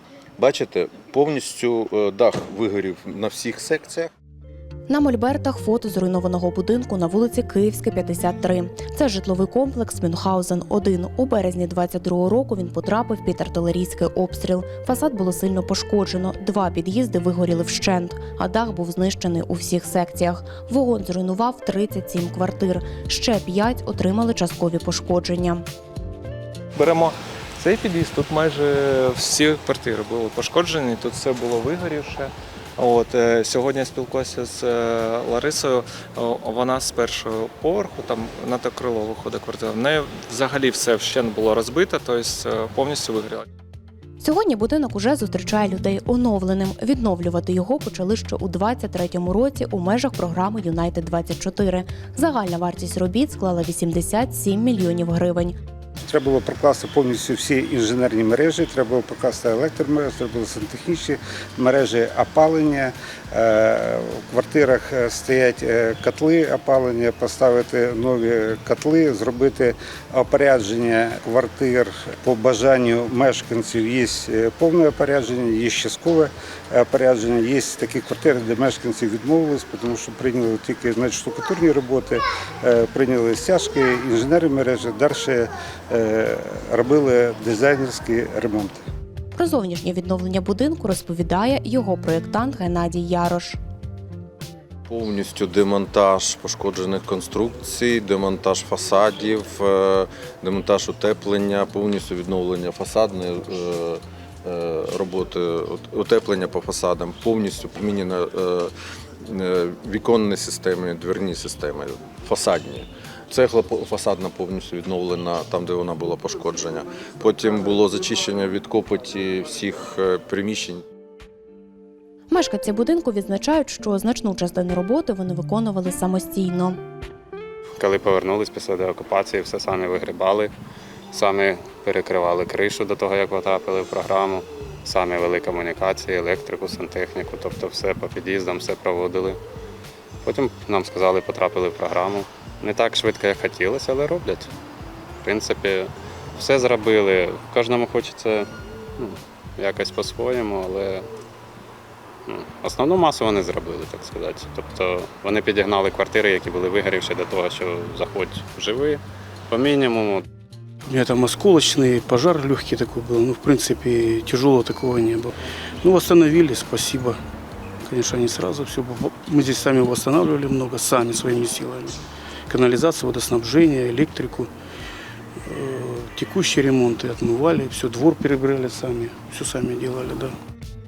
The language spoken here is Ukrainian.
Бачите, повністю е, дах вигорів на всіх секціях. На мольбертах фото зруйнованого будинку на вулиці Київська, 53. Це житловий комплекс Мюнхгаузен 1 У березні 22-го року він потрапив під артилерійський обстріл. Фасад було сильно пошкоджено. Два під'їзди вигоріли вщент, а дах був знищений у всіх секціях. Вогонь зруйнував 37 квартир. Ще п'ять отримали часткові пошкодження. Беремо цей під'їзд, тут майже всі квартири були пошкоджені, тут все було вигорівше. От, е, сьогодні я спілкувався з е, Ларисою. Вона з першого поверху, там на те крило виходить квартира. В неї взагалі все вщент було розбито, тобто е, повністю вигоріло. Сьогодні будинок уже зустрічає людей оновленим. Відновлювати його почали ще у 23-му році у межах програми Юнайтед 24 Загальна вартість робіт склала 87 мільйонів гривень. Треба було прокласти повністю всі інженерні мережі, треба було прокласти електромережі, треба було сантехнічні мережі опалення. Е, В квартирах е, стоять е, котли опалення, поставити нові котли, зробити опорядження квартир по бажанню мешканців. Є повне опорядження, є часткове опорядження. Є такі квартири, де мешканці відмовились, тому що прийняли тільки значить, штукатурні роботи, прийняли стяжки, інженерні мережі, далі робили дизайнерські ремонти. Про зовнішнє відновлення будинку розповідає його проєктант Геннадій Ярош. Повністю демонтаж пошкоджених конструкцій, демонтаж фасадів, е, демонтаж утеплення, повністю відновлення фасадної е, е, роботи, утеплення по фасадам, повністю поміняно е, е, віконні системи, дверні системи, фасадні. Цегла фасадна повністю відновлена там, де вона була пошкоджена. Потім було зачищення від копоті всіх е, приміщень. Мешканці будинку відзначають, що значну частину роботи вони виконували самостійно. Коли повернулись після деокупації, все самі вигрібали, самі перекривали кришу до того, як потрапили в програму, самі вели комунікації, електрику, сантехніку, тобто все по під'їздам, все проводили. Потім нам сказали, потрапили в програму. Не так швидко, як хотілося, але роблять. В принципі, все зробили. Кожному хочеться ну, якось по-своєму, але ну, основну масу вони зробили, так сказати. Тобто вони підігнали квартири, які були вигорівші до того, що заходь живи, по мінімуму. У меня там осколочный пожар легкий такой был. Ну, в принципе, тяжелого такого не было. Ну, восстановили, спасибо. Конечно, не сразу все. Мы здесь сами восстанавливали много, сами своими силами канализацию, водоснабжение, электрику, э, текущие ремонты отмывали, все, двор перебрали сами, все сами делали, да.